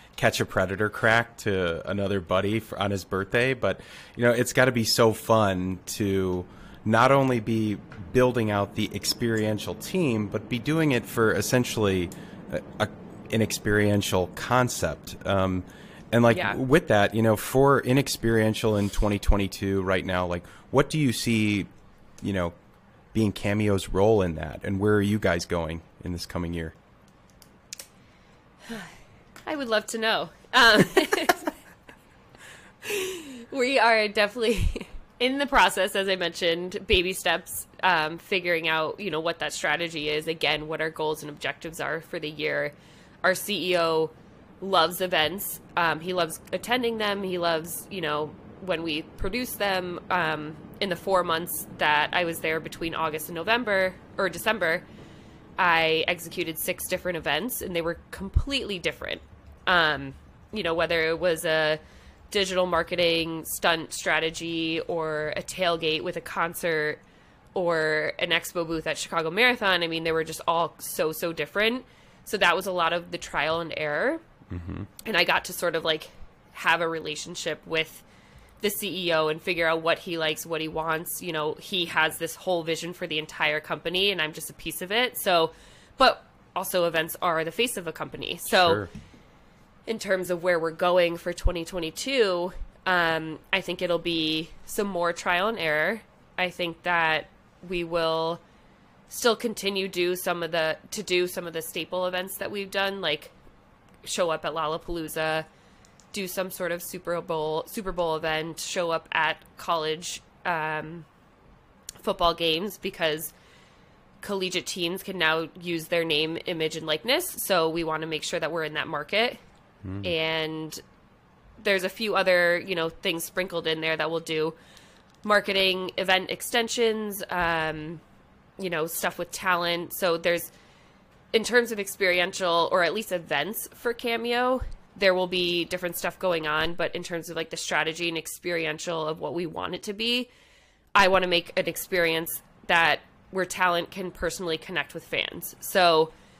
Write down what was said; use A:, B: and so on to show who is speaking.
A: catch a predator crack to another buddy for, on his birthday. But you know, it's got to be so fun to not only be building out the experiential team, but be doing it for essentially a, a, an experiential concept. Um, and like
B: Yeah.
A: with that, you know, for inexperiential in 2022 right now, like what do you see, you know, being Cameo's role in that, and where are you guys going in this coming year?
B: I would love to know. Um, we are definitely in the process, as I mentioned, baby steps, um, figuring out you know what that strategy is. Again, what our goals and objectives are for the year. Our CEO loves events. Um, he loves attending them. He loves you know when we produce them. Um, in the four months that I was there between August and November or December, I executed six different events and they were completely different. Um, you know, whether it was a digital marketing stunt strategy or a tailgate with a concert or an expo booth at Chicago Marathon, I mean, they were just all so, so different. So that was a lot of the trial and error. And I got to sort of like have a relationship with the CEO and figure out what he likes, what he wants. You know, he has this whole vision for the entire company, and I'm just a piece of it. So, but also events are the face of a company. So,
A: Sure.
B: in terms of where we're going for 2022, um, I think it'll be some more trial and error. I think that we will still continue do some of the to do some of the staple events that we've done, like show up at Lollapalooza, do some sort of Super Bowl Super Bowl event, show up at college um, football games because collegiate teams can now use their name, image, and likeness. So we want to make sure that we're in that market. And there's a few other you know things sprinkled in there that we'll do marketing, event extensions, um, you know stuff with talent. So there's in terms of experiential or at least events for Cameo, there will be different stuff going on, but in terms of like the strategy and experiential of what we want it to be, I want to make an experience that where talent can personally connect with fans. So